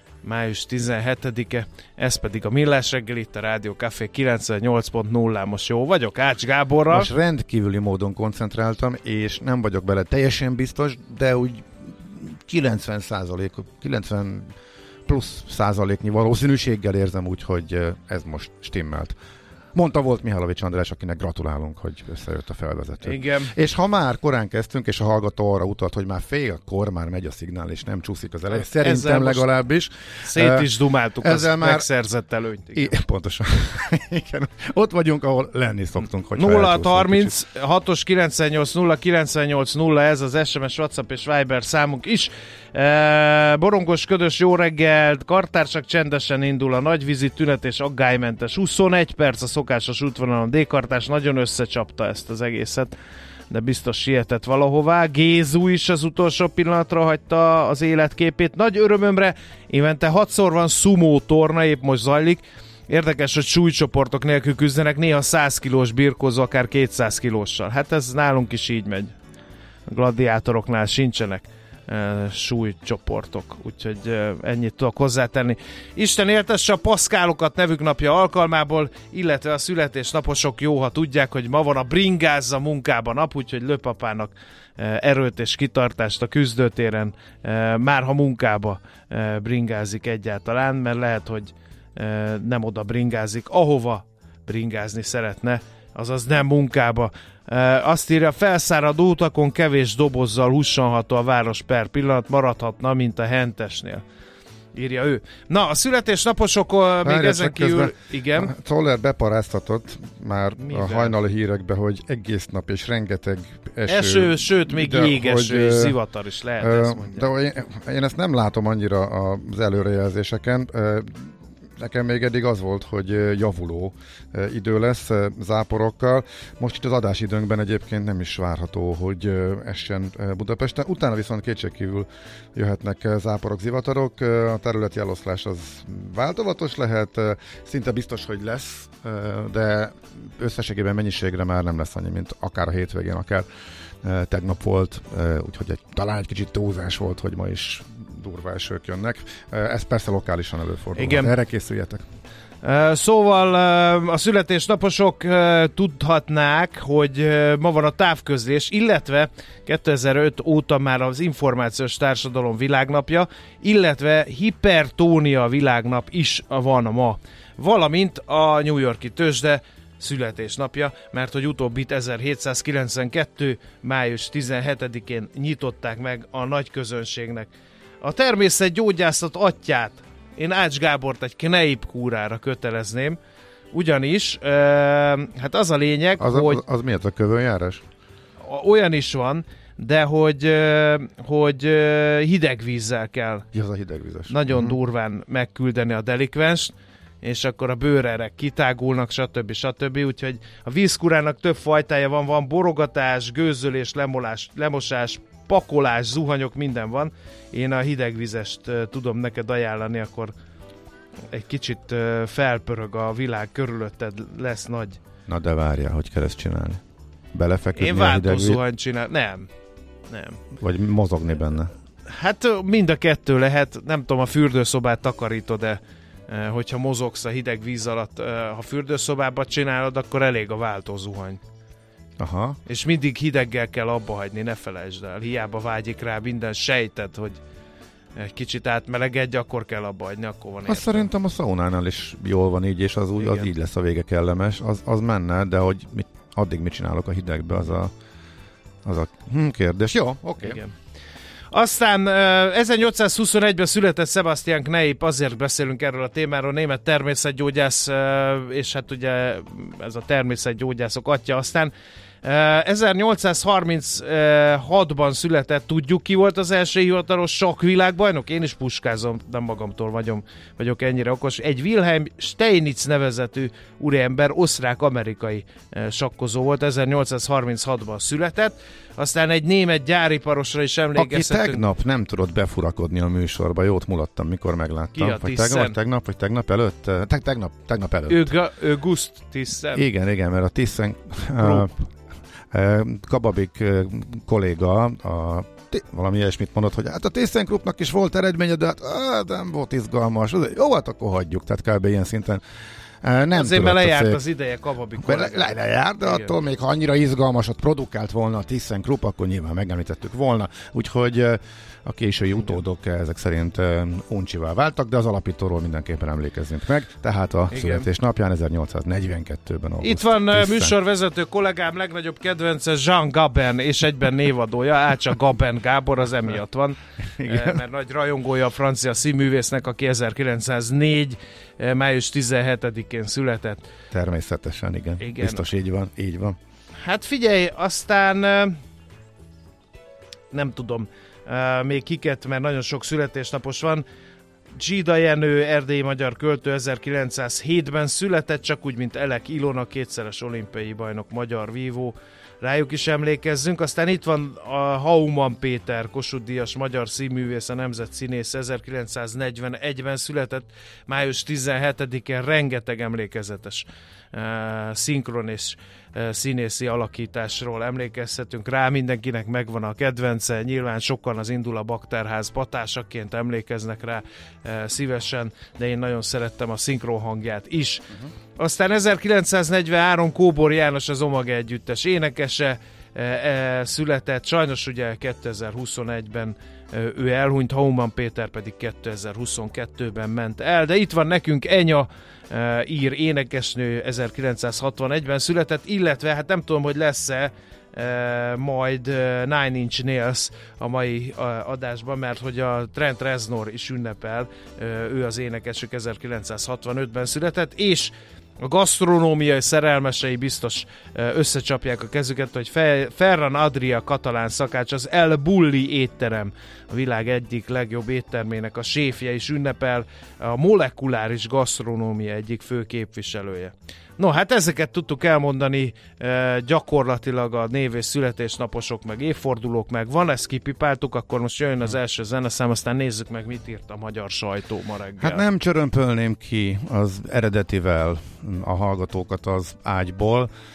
május 17-e, ez pedig a Millás reggel itt a Rádió Café 98.0-án. Most jó vagyok? Ács Gáborral. Most rendkívüli módon koncentráltam, és nem vagyok bele teljesen biztos, de úgy 90 százalék, 90 plusz százaléknyi valószínűséggel érzem úgy, hogy ez most stimmelt. Mondta volt Mihálovics András, akinek gratulálunk, hogy összejött a felvezető. Igen. És ha már korán kezdtünk, és a hallgató arra utalt, hogy már félkor már megy a szignál, és nem csúszik az elej, Ezzel szerintem most legalábbis. Szét Eh, is dumáltuk az ezzel már- megszerzett előnyt. Igen. I- pontosan. Igen. Ott vagyunk, ahol lenni szoktunk. Hogy 0 30 6-os 98 0 98 0 ez az SMS, WhatsApp és Viber számunk is. E, borongos, ködös, jó reggelt, kartársak csendesen indul a nagyvízi tünet és aggálymentes. 21 perc a szokásos útvonalon, D-kartás nagyon összecsapta ezt az egészet de biztos sietett valahová. Gézu is az utolsó pillanatra hagyta az életképét. Nagy örömömre évente hatszor van sumo torna, épp most zajlik. Érdekes, hogy súlycsoportok nélkül küzdenek, néha 100 kilós birkózó, akár 200 kilóssal. Hát ez nálunk is így megy. A gladiátoroknál sincsenek súlycsoportok, úgyhogy ennyit tudok hozzátenni. Isten éltesse a paszkálokat nevük napja alkalmából, illetve a születésnaposok jó, ha tudják, hogy ma van a bringázza munkába nap, úgyhogy löpapának erőt és kitartást a küzdőtéren, már ha munkába bringázik egyáltalán, mert lehet, hogy nem oda bringázik, ahova bringázni szeretne, azaz nem munkába. Azt írja, felszáradó utakon kevés dobozzal hussanható a város per pillanat, maradhatna, mint a hentesnél. írja ő. Na, a születésnaposok még ezen kívül... Igen. Czoller beparáztatott már Mivel? a hajnali hírekbe, hogy egész nap és rengeteg eső. Eső, sőt, még de jégeső hogy, és zivatar is lehet, Ö, ezt mondja. De én, én ezt nem látom annyira az előrejelzéseken. Nekem még eddig az volt, hogy javuló idő lesz záporokkal. Most itt az adásidőnkben egyébként nem is várható, hogy essen Budapesten. Utána viszont kétségkívül jöhetnek záporok, zivatarok. A területi eloszlás az változatos lehet, szinte biztos, hogy lesz, de összességében mennyiségre már nem lesz annyi, mint akár a hétvégén, akár tegnap volt, úgyhogy egy, talán egy kicsit túlzás volt, hogy ma is durva esők jönnek. Ez persze lokálisan előfordul. Igen. Erre készüljetek. Szóval a születésnaposok tudhatnák, hogy ma van a távközlés, illetve 2005 óta már az információs társadalom világnapja, illetve hipertónia világnap is van ma. Valamint a New Yorki tőzsde születésnapja, mert hogy utóbbit 1792. május 17-én nyitották meg a nagy közönségnek. A természetgyógyászat atyát én Ács Gábort egy Kneip kúrára kötelezném, ugyanis ö, hát az a lényeg, Az, hogy az, az miért a kövönjárás? olyan is van, de hogy, hogy hideg vízzel kell Ja, az a hidegvizes. nagyon Mhm. durván megküldeni a delikvenst, és akkor a bőrerek kitágulnak, stb. stb. Úgyhogy a vízkurának több fajtája van, van borogatás, gőzölés, lemolás, lemosás, pakolás, zuhanyok, minden van. Én a hidegvizest tudom neked ajánlani, akkor egy kicsit felpörög a világ körülötted, lesz nagy. Na de várjál, hogy kell ezt csinálni? Belefeküdni Én a váltó hidegvíz, zuhany csinál. Nem. Nem. vagy mozogni benne? Hát mind a kettő lehet, nem tudom, a fürdőszobát takarítod-e, ö, hogyha mozogsz a hideg víz alatt, ha fürdőszobába csinálod, akkor elég a váltózuhany. Aha. És mindig hideggel kell abba hagyni, ne felejtsd el. Hiába vágyik rá minden sejted, hogy egy kicsit átmelegedj, akkor kell abba hagyni, akkor van Azt szerintem a szaunánál is jól van így, és az, úgy, az így lesz a vége kellemes. Az, az menne, de hogy mit, addig mit csinálok a hidegbe, az a, az a hm, kérdés. Jó, oké. Okay. Igen. Aztán ö, 1821-ben született Sebastian Kneip, azért beszélünk erről a témáról, német természetgyógyász, és hát ugye ez a természetgyógyászok atya. Aztán ö, 1836-ban született, tudjuk ki volt az első hivatalos sok világbajnok? Én is puskázom, nem magamtól vagyok, vagyok ennyire okos. Egy Wilhelm Steinitz nevezetű úriember, osztrák-amerikai sakkozó volt, 1836-ban született. Aztán egy német gyáriparosra is Aki emlékezhetünk. tegnap nem tudott befurakodni a műsorba, jót mulattam, mikor megláttam. Ki a vagy tegnap, tegnap, vagy tegnap előtt? Te, tegnap, tegnap előtt. Ő, ő Gust Tiszen. Igen, igen, mert a Tiszen uh, Kababik uh, kolléga a valami ilyesmit mondott, hogy hát a Tiszen Groupnak is volt eredménye, de hát á, nem volt izgalmas. Jó, hát akkor hagyjuk, tehát kb. ilyen szinten. Nem Azért, mert lejárt cég- az ideje Kababik Akkor le, le, lejár, de Igen. attól még ha annyira izgalmasat produkált volna a Tiszen Group, akkor nyilván megemlítettük volna. Úgyhogy a késői utódok eh, ezek szerint eh, uncsivá váltak, de az alapítóról mindenképpen emlékezzünk meg. Tehát a Igen. születésnapján 1842-ben Itt van uh, Tiszen. műsorvezető kollégám, legnagyobb kedvence Jean Gaben, és egyben névadója, Ácsa Gaben Gábor, az emiatt van, Igen. mert nagy rajongója a francia színművésznek, aki 1904. eh, május 17-én született. Természetesen, igen. Igen. Biztos így van, így van. Hát figyelj, aztán nem tudom még kiket, mert nagyon sok születésnapos van. Gida Jenő, erdélyi magyar költő 1907-ben született, csak úgy, mint Elek Ilona, kétszeres olimpiai bajnok, magyar vívó. Rájuk is emlékezzünk. Aztán itt van a Hauman Péter, Kossuth Díjas, magyar színművész, a nemzet színész, 1941-ben született, május 17-én rengeteg emlékezetes szinkron és színészi alakításról emlékezhetünk rá, mindenkinek megvan a kedvence, nyilván sokan az Indul a Bakterház patásaként emlékeznek rá szívesen, de én nagyon szerettem a szinkron hangját is. Uh-huh. Aztán 1943 Kóbor János az Omega együttes énekese, született, sajnos ugye 2021-ben e, ő elhunyt, Hauman Péter pedig 2022-ben ment el, de itt van nekünk Enya, e, ír énekesnő 1961-ben született, illetve hát nem tudom, hogy lesz-e majd Nine Inch Nails a mai adásban, mert hogy a Trent Reznor is ünnepel, ő az énekesük 1965-ben született, és a gasztronómiai szerelmesei biztos összecsapják a kezüket, hogy Ferran Adria katalán szakács, az El Bulli étterem, a világ egyik legjobb éttermének a séfje is ünnepel, a molekuláris gasztronómia egyik fő képviselője. No, hát ezeket tudtuk elmondani e, gyakorlatilag a név és születésnaposok, meg évfordulók, meg van ezt kipipáltuk, akkor most jön az első zeneszám, aztán nézzük meg, mit írt a magyar sajtó ma reggel. Hát nem csörömpölném ki az eredetivel a hallgatókat az ágyból,